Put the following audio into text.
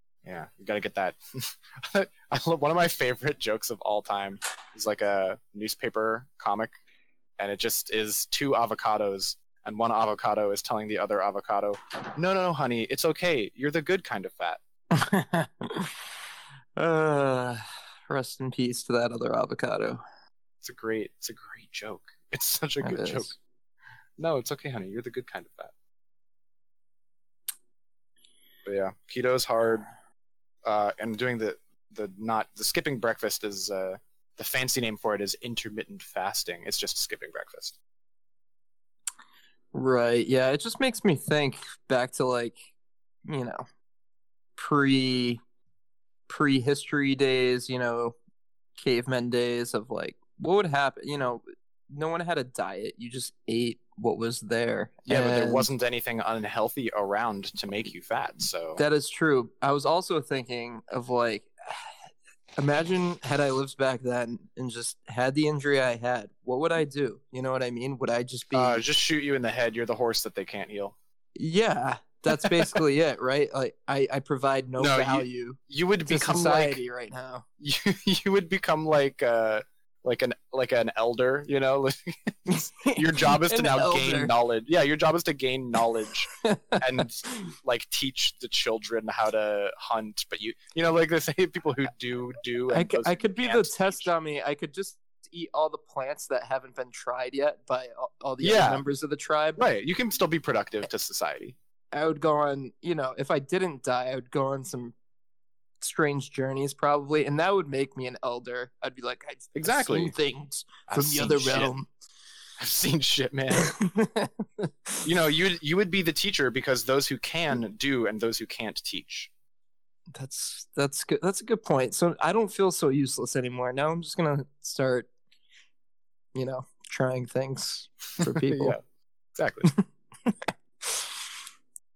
Yeah, you gotta get that. I love, one of my favorite jokes of all time is like a newspaper comic, and it just is two avocados, and one avocado is telling the other avocado, "No, no, honey, it's okay. You're the good kind of fat." uh, rest in peace to that other avocado. It's a great, it's a great joke. It's such a That good is. joke. No, it's okay, honey. You're the good kind of fat. But yeah, keto's hard. Uh, and doing the the not the skipping breakfast is uh, the fancy name for it is intermittent fasting. It's just skipping breakfast. Right. Yeah. It just makes me think back to like, you know, pre pre history days, you know, cavemen days of like what would happen, you know, no one had a diet. You just ate what was there. Yeah, but there And wasn't anything unhealthy around to make you fat. So That is true. I was also thinking of like, imagine had I lived back then and just had the injury I had, what would I do? You know what I mean? Would I just be? uh, just shoot you in the head. You're the horse that they can't heal. yeah, that's basically it, right? Like I, I provide no, No, you value You would to become society right now. like you, you would become like uh like an like an elder. You know, your job is to An now elder. gain knowledge. Yeah, your job is to gain knowledge and like teach the children how to hunt. But you you know like they say people who do do. And I, c- those I who could be the can't. test dummy. I could just eat all the plants that haven't been tried yet by all, all the Yeah. other members of the tribe. Right, you can still be productive to society. I would go on, you know, if I didn't die, I would go on some strange journeys probably, and that would make me an elder. I'd be like, I've Exactly. seen things I've from the seen other shit. realm. I've seen shit, man. you know you you would be the teacher because those who can do and those who can't teach that's that's good. That's a good point. So I don't feel so useless anymore. Now I'm just gonna start, you know, trying things for people. yeah exactly